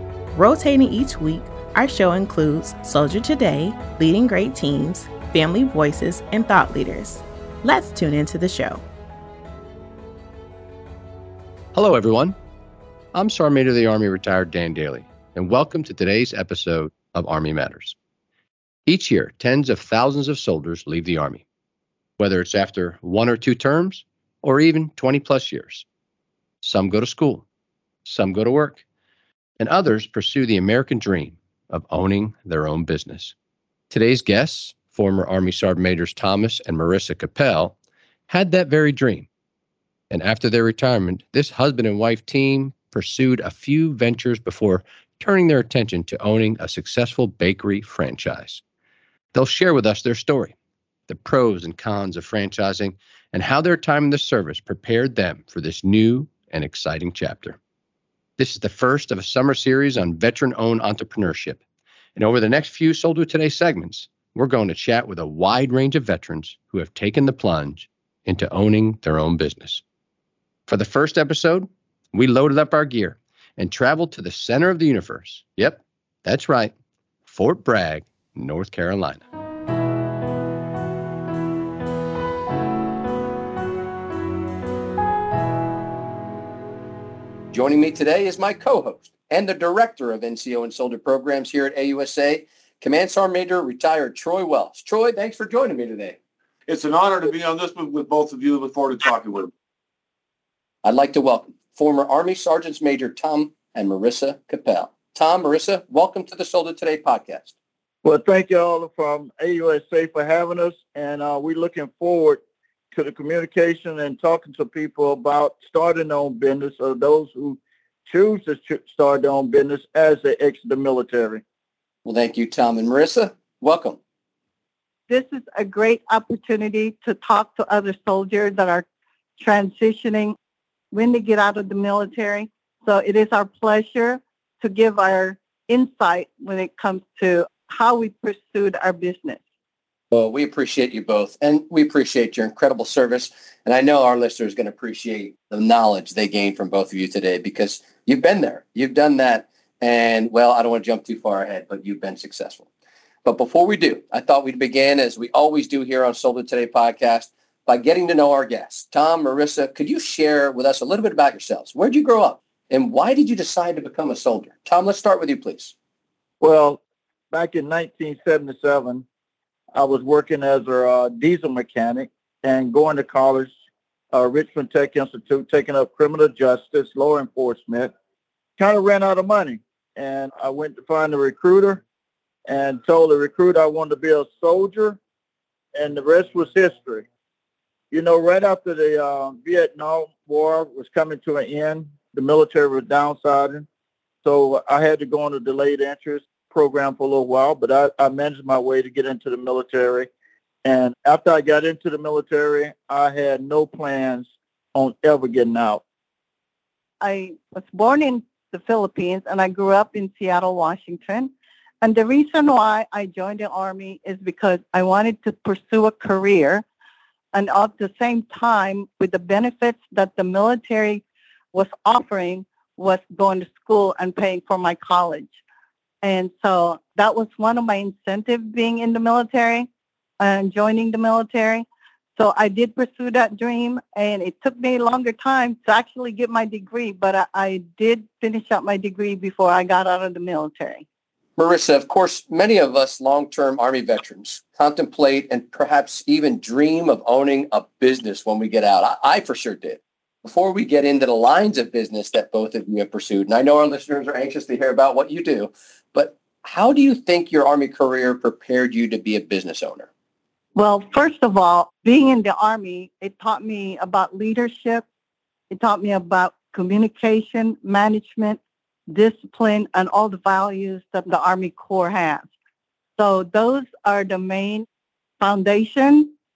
Rotating each week, our show includes Soldier Today, Leading Great Teams, Family Voices, and Thought Leaders. Let's tune into the show. Hello, everyone. I'm Sergeant Major of the Army retired Dan Dailey, and welcome to today's episode of Army Matters. Each year, tens of thousands of soldiers leave the Army, whether it's after one or two terms or even 20 plus years. Some go to school, some go to work, and others pursue the American dream of owning their own business. Today's guests, former Army Sergeant Majors Thomas and Marissa Capel, had that very dream. And after their retirement, this husband and wife team pursued a few ventures before turning their attention to owning a successful bakery franchise. They'll share with us their story, the pros and cons of franchising, and how their time in the service prepared them for this new and exciting chapter. This is the first of a summer series on veteran owned entrepreneurship. And over the next few Soldier Today segments, we're going to chat with a wide range of veterans who have taken the plunge into owning their own business. For the first episode, we loaded up our gear and traveled to the center of the universe. Yep, that's right, Fort Bragg, North Carolina. Joining me today is my co-host and the director of NCO and Soldier programs here at AUSA, Command Sergeant Major retired Troy Welch. Troy, thanks for joining me today. It's an honor to be on this with both of you. Look forward to talking with you. I'd like to welcome former Army Sergeants Major Tom and Marissa Capel. Tom, Marissa, welcome to the Soldier Today podcast. Well, thank you all from AUSA for having us, and uh, we're looking forward to the communication and talking to people about starting their own business or those who choose to start their own business as they exit the military. Well, thank you, Tom and Marissa. Welcome. This is a great opportunity to talk to other soldiers that are transitioning when they get out of the military. So it is our pleasure to give our insight when it comes to how we pursued our business. Well, we appreciate you both, and we appreciate your incredible service. And I know our listeners are going to appreciate the knowledge they gained from both of you today because you've been there. You've done that. And, well, I don't want to jump too far ahead, but you've been successful. But before we do, I thought we'd begin, as we always do here on Soldier Today podcast, by getting to know our guests. Tom, Marissa, could you share with us a little bit about yourselves? Where'd you grow up? And why did you decide to become a soldier? Tom, let's start with you, please. Well, back in 1977, I was working as a uh, diesel mechanic and going to college, uh, Richmond Tech Institute, taking up criminal justice, law enforcement. Kind of ran out of money. And I went to find a recruiter and told the recruiter I wanted to be a soldier. And the rest was history you know, right after the uh, Vietnam War was coming to an end, the military was downsizing. So I had to go on a delayed interest program for a little while, but I, I managed my way to get into the military. And after I got into the military, I had no plans on ever getting out. I was born in the Philippines and I grew up in Seattle, Washington. And the reason why I joined the Army is because I wanted to pursue a career and at the same time with the benefits that the military was offering was going to school and paying for my college. And so that was one of my incentives being in the military and joining the military. So I did pursue that dream and it took me a longer time to actually get my degree, but I, I did finish up my degree before I got out of the military. Marissa, of course, many of us long-term Army veterans contemplate and perhaps even dream of owning a business when we get out. I, I, for sure did. Before we get into the lines of business that both of you have pursued, and I know our listeners are anxious to hear about what you do, but how do you think your Army career prepared you to be a business owner? Well, first of all, being in the Army, it taught me about leadership. It taught me about communication, management, discipline, and all the values that the Army Corps has. So those are the main foundation